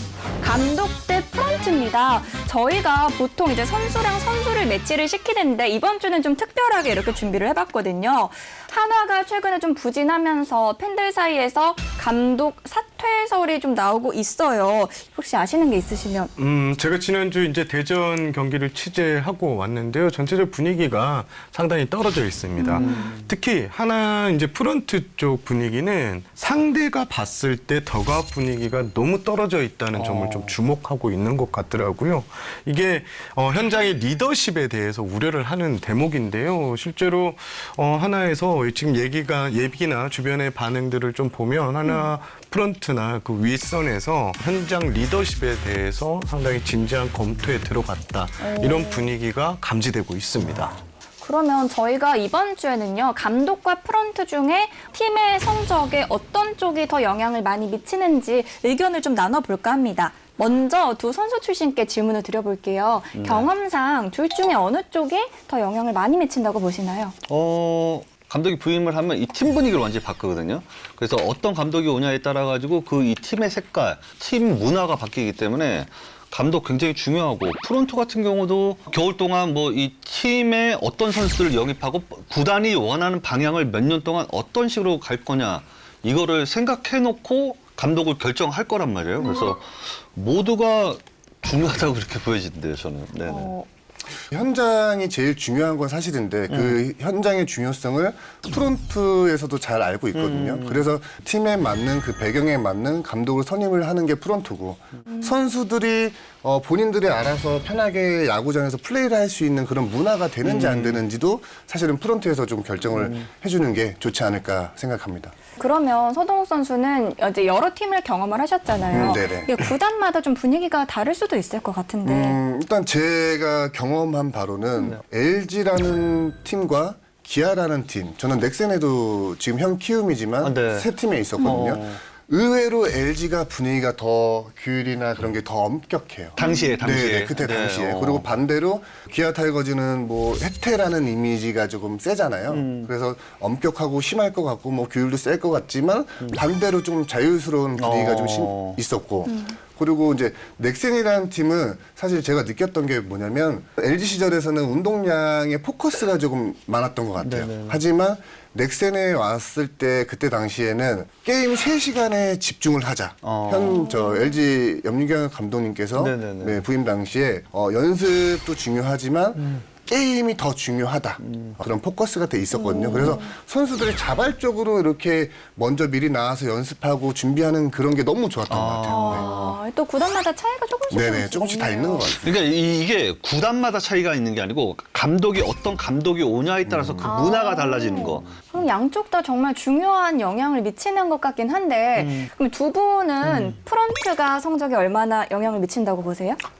감독 대 프런트입니다. 저희가 보통 이제 선수랑 선수를 매치를 시키는데 이번 주는 좀 특별하게 이렇게 준비를 해봤거든요. 한화가 최근에 좀 부진하면서 팬들 사이에서 감독 사퇴 설이 좀 나오고 있어요. 혹시 아시는 게 있으시면 음, 제가 지난주 이제 대전 경기를 취재하고 왔는데요. 전체적 분위기가 상당히 떨어져 있습니다. 특히 하나 이제 프런트 쪽 분위기는 상대가 봤을 때 더가 분위기가 너무 떨어져 있다는 점을 좀 주목하고 있는 것 같더라고요. 이게 어, 현장의 리더십에 대해서 우려를 하는 대목인데요. 실제로 어, 하나에서 지금 얘기가 예비나 주변의 반응들을 좀 보면 하나 프런트 나 그 윗선에서 현장 리더십에 대해서 상당히 진지한 검토에 들어갔다 이런 분위기가 감지되고 있습니다. 그러면 저희가 이번 주에는요, 감독과 프런트 중에 팀의 성적에 어떤 쪽이 더 영향을 많이 미치는지 의견을 좀 나눠볼까 합니다. 먼저 두 선수 출신께 질문을 드려볼게요. 경험상 둘 중에 어느 쪽이 더 영향을 많이 미친다고 보시나요? 어, 감독이 부임을 하면 이 팀 분위기를 완전히 바꾸거든요. 그래서 어떤 감독이 오냐에 따라 가지고 그 이 팀의 색깔, 팀 문화가 바뀌기 때문에 감독 굉장히 중요하고 프론트 같은 경우도 겨울 동안 뭐 이 팀의 어떤 선수들을 영입하고 구단이 원하는 방향을 몇 년 동안 어떤 식으로 갈 거냐 이거를 생각해 놓고 감독을 결정할 거란 말이에요. 그래서 모두가 중요하다고 그렇게 보여지는데요, 저는. 네네. 어, 현장이 제일 중요한 건 사실인데 그 현장의 중요성을 프론트에서도 잘 알고 있거든요. 그래서 팀에 맞는 그 배경에 맞는 감독을 선임을 하는 게 프론트고 선수들이 어, 본인들이 알아서 편하게 야구장에서 플레이를 할 수 있는 그런 문화가 되는지 안 되는지도 사실은 프론트에서 좀 결정을 해주는 게 좋지 않을까 생각합니다. 그러면 서동욱 선수는 이제 여러 팀을 경험을 하셨잖아요. 음, 네네. 이게 구단마다 좀 분위기가 다를 수도 있을 것 같은데. 음, 일단 제가 경험한 바로는 LG라는 팀과 기아라는 팀, 저는 넥센에도 지금 현 키움이지만 아, 네. 세 팀에 있었거든요. 어. 의외로 LG가 분위기가 더 규율이나 그런 게 더 엄격해요. 당시에, 당시에. 네, 네, 그때 네, 당시에. 어. 그리고 반대로 기아 타이거즈는 뭐 혜태라는 이미지가 조금 세잖아요. 음. 그래서 엄격하고 심할 것 같고 뭐 규율도 셀 것 같지만 반대로 좀 자유스러운 분위기가 좀 심- 음. 어. 있었고 그리고 이제 넥센이라는 팀은 사실 제가 느꼈던 게 뭐냐면 LG 시절에서는 운동량의 포커스가 조금 많았던 것 같아요. 하지만 넥센에 왔을 때 그때 당시에는 게임 3시간에 집중을 하자. 어. 현저 LG 염유경 감독님께서 네네네. 네, 부임 당시에 어, 연습도 중요하지만 게임이 더 중요하다. 그런 포커스가 돼 있었거든요. 그래서 선수들이 자발적으로 이렇게 먼저 미리 나와서 연습하고 준비하는 그런 게 너무 좋았던 것 같아요. 아, 또 구단마다 차이가 조금씩 네. 좀 네네, 조금씩 다 있는 것 같아요. 그러니까 이- 이게 구단마다 차이가 있는 게 아니고 감독이 어떤 감독이 오냐에 따라서 그 문화가 달라지는 거. 그럼 양쪽 다 정말 중요한 영향을 미치는 것 같긴 한데 음. 그럼 두 분은 프런트가 성적에 얼마나 영향을 미친다고 보세요?